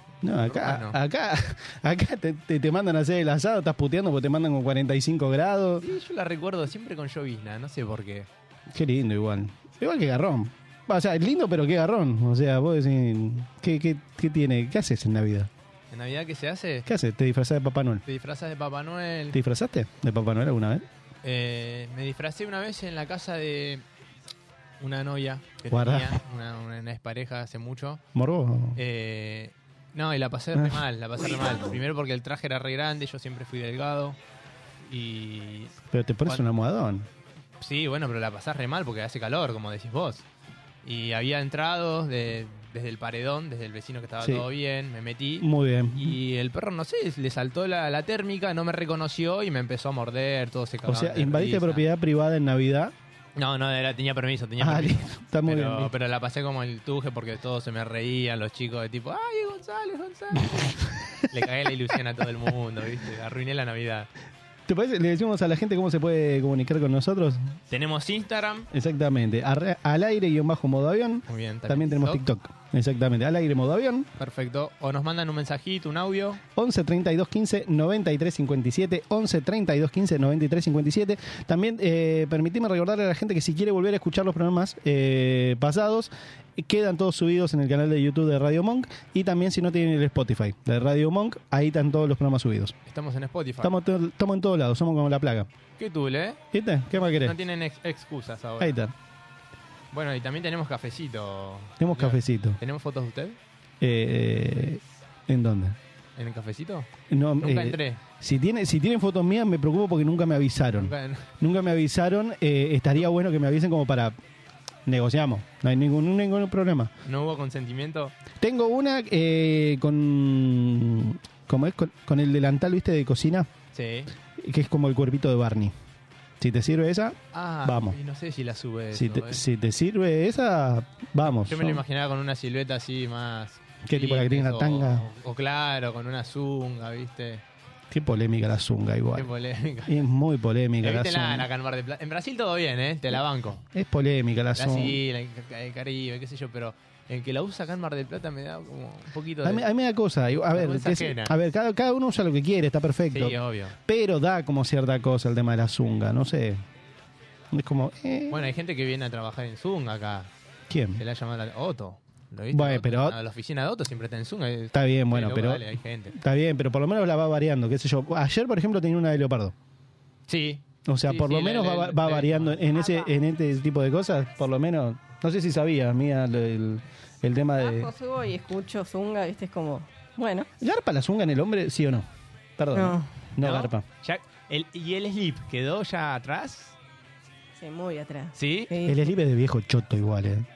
No, acá, Bueno. acá, acá te, te- te mandan a hacer el asado, estás puteando porque te mandan con 45 grados. Sí, yo la recuerdo siempre con llovizna, no sé por qué. Qué lindo igual. Igual que garrón. Va, O sea, es lindo pero qué garrón. O sea, vos decís, ¿qué, qué, qué tiene? ¿Qué haces en Navidad? ¿En Navidad qué se hace? ¿Qué haces? ¿Te disfrazás de Papá Noel? Te disfrazas de Papá Noel. ¿Te disfrazaste de Papá Noel alguna vez? Eh, me disfracé una vez en la casa de una novia que Guarda. tenía, una, una, una expareja hace mucho. ¿Morbo? Ah. Eh, no, y la pasé re mal, la pasé re mal. Primero porque el traje era re grande, yo siempre fui delgado. Y Pero te pones un almohadón. sí, bueno, pero la pasás re mal porque hace calor, como decís vos. Y había entrado de- desde el paredón, desde el vecino que estaba Sí. todo bien, me metí. Muy bien. Y el perro, no sé, le saltó la, la térmica, no me reconoció y me empezó a morder, todo se O sea, invadiste propiedad privada en Navidad. No, no, era, tenía permiso, tenía Ah, permiso. listo. Está muy Pero, bien. pero la pasé como el tuje porque todos se me reían, los chicos de tipo, ¡ay, González, González! Le cagué la ilusión a todo el mundo, ¿viste? Arruiné la Navidad. ¿Te parece? Le decimos a la gente cómo se puede comunicar con nosotros. Tenemos Instagram. Exactamente. Arre- al aire y bajo modo avión. Muy bien, También tenemos TikTok. Exactamente. Al aire modo avión. Perfecto. O nos mandan un mensajito, un audio. 11 32 15 93 57 11 32 15 93 57 también eh, permitime recordarle a la gente que si quiere volver a escuchar los programas eh, pasados quedan todos subidos en el canal de YouTube de Radio Monk y también si no tienen el Spotify de Radio Monk ahí están todos los programas subidos Estamos en Spotify. estamos, to- estamos en todos lados somos como la plaga ¿Qué tule, eh? ¿viste? ¿qué más querés? No tienen ex- excusas ahora. ahí está Bueno, y también tenemos cafecito. tenemos Leo. cafecito ¿Tenemos fotos de usted? Eh, ¿en dónde? ¿En el cafecito? No, Nunca eh, entré. si, tiene, si tienen fotos mías me preocupo porque nunca me avisaron Nunca, Nunca me avisaron. eh, estaría bueno que me avisen como para... Negociamos. No hay ningún, ningún problema. no hubo consentimiento. Tengo una eh, con... ¿Cómo es? Con, con el delantal, viste, de cocina. Sí. Que es como el cuerpito de Barney. Si te sirve esa, Ah, Vamos. y no sé si la sube. si, eso, te, eh. si te sirve esa, vamos. Yo me lo ¿no? imaginaba con una silueta así más. ¿Qué tipo la que tiene fitness la o- tanga? O, claro, con una zunga, ¿viste? Qué polémica la zunga Qué igual. polémica. es muy polémica la Eviten la- zunga. la Can Mar del Pla- En Brasil todo bien, ¿eh? Te la banco. Es polémica la zunga. Brasil, en Ca- en Caribe, qué sé yo, pero el que la usa acá en Mar del Plata me da como un poquito de. A mí, a mí me da cosa. digo, A ver, Vergüenza que se- ajena. a ver cada, cada uno usa lo que quiere, está perfecto. sí, obvio. pero da como cierta cosa el tema de la zunga, no sé. Es como, eh, Bueno, hay gente que viene a trabajar en zunga acá. Se ¿quién? la ha llamado la- Otto. ¿Lo viste? Bueno, Otto? pero- Ah, la oficina de Otto siempre está en zunga. Está bien, bueno, pero Dale, hay gente. está bien, pero por lo menos la va variando, qué sé yo. Ayer, por ejemplo, tenía una de leopardo. Sí. O sea, Sí, por sí, lo la- menos la- va, la- va la- variando en ese en este tipo de cosas, por lo menos. No sé si sabía, mía, lo- el, el tema de... Abajo subo y escucho zunga, viste, es como, bueno. ¿Garpa la zunga en el hombre, sí o no? Perdón. No, No. ¿No? garpa. Ya- el, ¿Y el slip quedó ya atrás? Sí, muy atrás. ¿Sí? Sí. El slip es de viejo choto igual, eh.